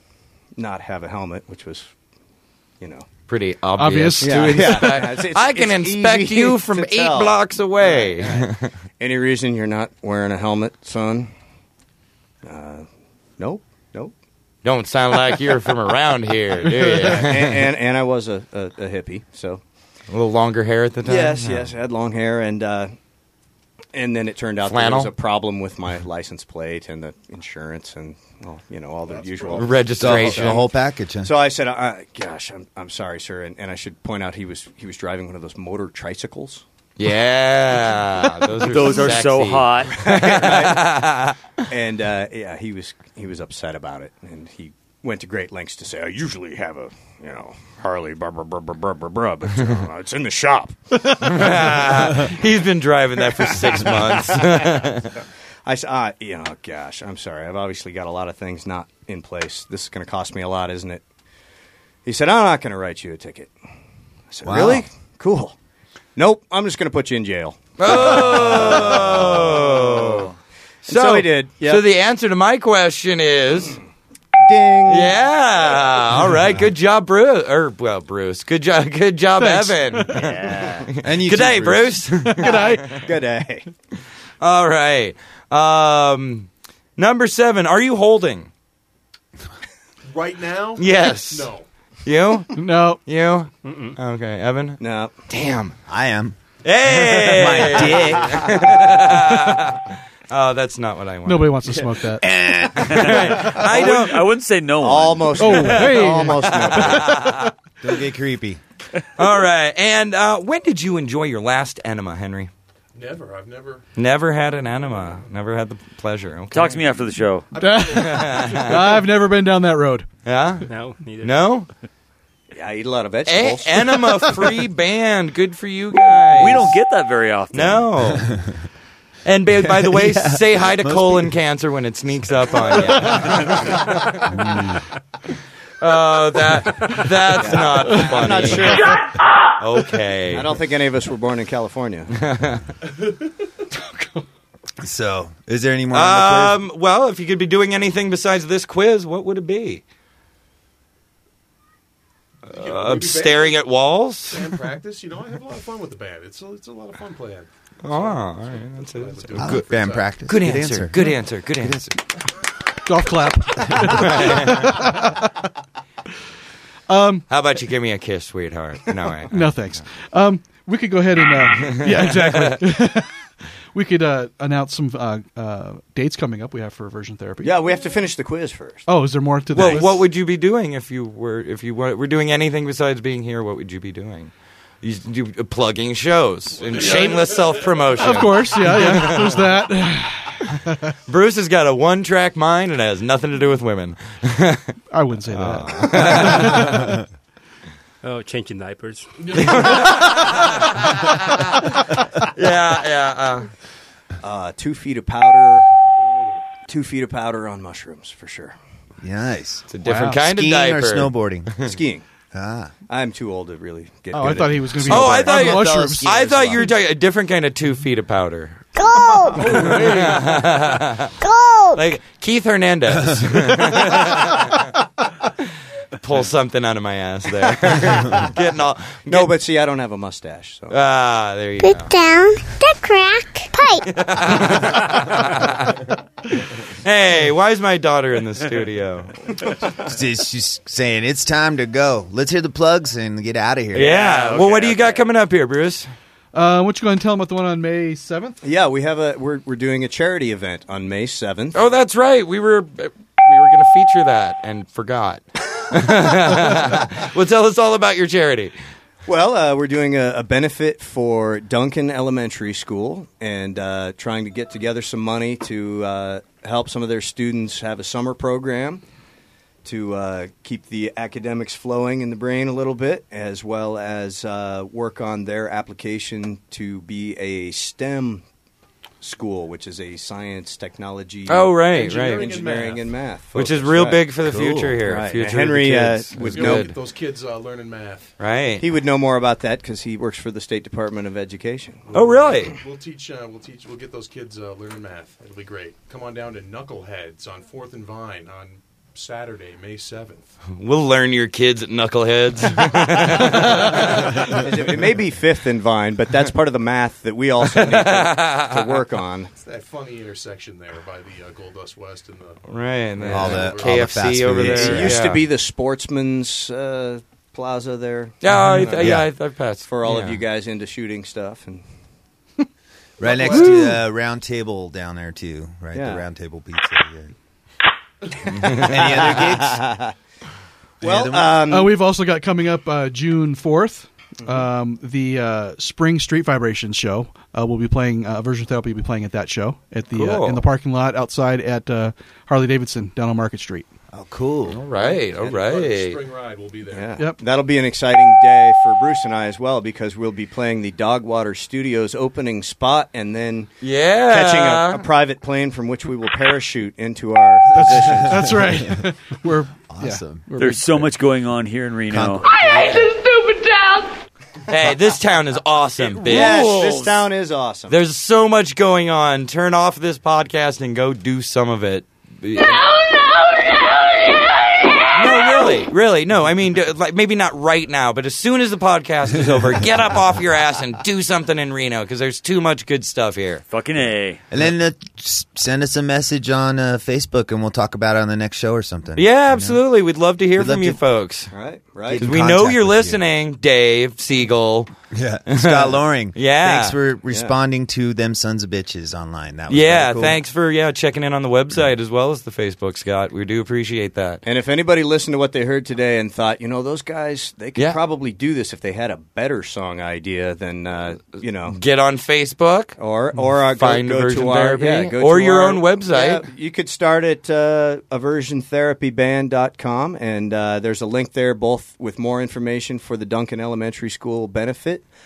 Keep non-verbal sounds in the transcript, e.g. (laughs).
not have a helmet, which was, you know, Pretty (laughs) obvious. to Yeah, yeah. inspect. I can inspect easy you from to eight tell. blocks away. Right, right. Any reason you're not wearing a helmet, son? Uh, nope, (laughs) nope. (laughs) Don't sound like you're from around here, do you? and, and, and I was a, a, a hippie, so Uh, A little longer hair at the time. Yes, Huh. yes, I had long hair, and uh, and then it turned out there Flannel? was a problem with my license plate and the insurance and well, you know all the usual the whole package. Huh? So I said, uh, "Gosh, I'm I'm sorry, sir," and, and I should point out he was he was driving one of those motor tricycles. Yeah, those are Those are so sexy. hot. (laughs) Right, right. And uh, yeah, he was he was upset about it, and he went to great lengths to say, "I usually have a you know Harley, blah blah blah blah blah blah, blah but uh, it's in the shop." He's been driving that for six months. I said, uh, you know, gosh, I'm sorry. I've obviously got a lot of things not in place. This is going to cost me a lot, isn't it? He said, I'm not going to write you a ticket. I said, Wow. really? Cool. Nope, I'm just going to put you in jail. Oh. And so he did. Yep. (laughs) So the answer to my question is ding. Yeah. All right. Good job, Bruce. Or well, Bruce. Good job. Good job, Thanks. Evan. (laughs) And you Good too, day, Bruce. Bruce. Good day. Good day. All right. Um, number seven. Are you holding? Right now? Yes. (laughs) You? No. No. You? Okay, Evan. No. Damn. I am. Hey, My dick. (laughs) oh, that's not what I want. Nobody wants to smoke that. (laughs) I I don't. wouldn't- I wouldn't say no. One. Almost. Oh, hey. Almost (laughs) Don't get creepy. All right. And uh, when did you enjoy your last enema, Henry? Never. I've never. Never had an enema. Never had the pleasure. Okay. Talk to me after the show. I've never been down that road. Yeah? No, neither. No? Yeah, I eat a lot of A- vegetables. enema free band. Good for you guys. We don't get that very often. No. And by, by the way, Yeah. say hi to Most colon cancer when it sneaks up on you. Oh, that that's not funny. I'm not sure. Okay. I don't think any of us were born in California. So, is there any more? on Um, well, if you could be doing anything besides this quiz, what would it be? Uh, I'm staring at walls. Band practice. You know, I have a lot of fun with the band. It's a, it's a lot of fun playing. Oh, all right. That's it. That's it. I like uh, band practice. Good, Good answer. answer. Good answer. Good Good answer. Golf clap. (laughs) um, How about you give me a kiss, sweetheart? (laughs) No, I, No thanks. Um, we could go ahead (laughs) and uh, yeah, exactly. (laughs) we could uh, announce some uh, uh, dates coming up we have for aversion therapy. yeah, we have to finish the quiz first. Oh, is there more to Well, that? what would you be doing if you were if you were, were doing anything besides being here? What would you be doing? You do plugging shows and shameless self promotion. Of course, (laughs) yeah, yeah. There's that. Bruce has got a one track mind and it has nothing to do with women. I wouldn't say Oh, Oh, that. Oh, changing diapers. yeah, yeah. Uh, two feet of powder. Two feet of powder on mushrooms for sure. Nice. It's a different kind of Skiing diaper. or (laughs) snowboarding? Skiing. Hmm. Ah. I'm too old to really get. Oh, good I at thought he was gonna be Oh, I on thought you, mushrooms. I thought you were talking a different kind of two feet of powder. (laughs) like Keith Hernandez. (laughs) Pull something out of my ass there. (laughs) Getting all No, but see, I don't have a mustache, so ah, there you Put down the crack pipe. go. hey, why is my daughter in the studio? She's she's saying it's time to go. Let's hear the plugs and get out of here. Yeah. well, what do you got coming up here, Bruce? Uh, what you going to tell him about the one on May seventh? yeah, we have a we're we're doing a charity event on May seventh. Oh, that's right. We were we were going to (laughs) feature that and forgot. well, tell us all about your charity. Well, uh, we're doing a, a benefit for Duncan Elementary School and uh, trying to get together some money to uh, help some of their students have a summer program to uh, keep the academics flowing in the brain a little bit, as well as uh, work on their application to be a STEM school, which is a science, technology, Oh, right, engineering, right. engineering and math, Which folks. is real Right. big for the Cool. future here. Right. Future of the Henry uh, kids. would It's know good. Those kids uh, learning math. Right. He would know more about that because he works for the State Department of Education. Oh, We'll teach. Uh, we'll teach. We'll get those kids uh, learning math. It'll be great. Come on down to Knuckleheads on Fourth and Vine on Saturday, May seventh. We'll learn your kids at knuckleheads. it may be fifth in Vine, but that's part of the math that we also need to, to work (laughs) on. It's that funny intersection there by the uh, Goldust West and the (laughs) Right, and All the- all the KFC fast over food. there. It used Yeah. to be the Sportsman's uh, Plaza there. Yeah, I- You know, I- yeah, I- I passed. for all of Yeah. you guys into shooting stuff and Right next to the round table down there too. Right, Yeah. the round table pizza. Yeah. (laughs) Any other (laughs) gigs? Any other ones? uh, we've also got coming up uh, June 4th. Um, the uh, Spring Street Vibrations show. Uh, we'll be playing uh, Version Therapy. Will be playing at that show at the uh, Cool. in the parking lot outside at uh, Harley Davidson down on Market Street. Oh, cool. All right, all right. Spring Ride will be there. Yeah. Yep. That'll be an exciting day for Bruce and I as well because we'll be playing the Dogwater Studios opening spot and then Yeah. catching a, a private plane from which we will parachute into our (laughs) That's, that's right. we're Awesome. Yeah, we're There's so much going on here in Reno. I hate this stupid town. hey, this town is awesome, bitch. Yes, this town is awesome. There's so much going on. Turn off this podcast and go do some of it. No, really, really, no. I mean, d- like maybe not right now, but as soon as the podcast (laughs) is over, get up off your ass and do something in Reno because there's too much good stuff here. Fucking a. And then uh, s- send us a message on uh, Facebook, and we'll talk about it on the next show or something. Yeah, absolutely. We'd love to hear We'd love from you to- folks. Right, right. we know you're listening, Dave Siegel. Yeah, (laughs) Scott Loring. (laughs) yeah. thanks for responding to them sons of bitches online. That was Yeah, really cool. thanks for yeah checking in on the website as well as the Facebook, Scott. We do appreciate that. And if anybody listened to what they heard today and thought, you know, those guys, they could Yeah. probably do this if they had a better song idea than, uh, you know, Get on Facebook or or uh, go- find go, Version to our, Therapy yeah, go or to your our- own website. Yeah, you could start at uh, aversiontherapyband.com, and uh, there's a link there both with more information for the Duncan Elementary School benefit,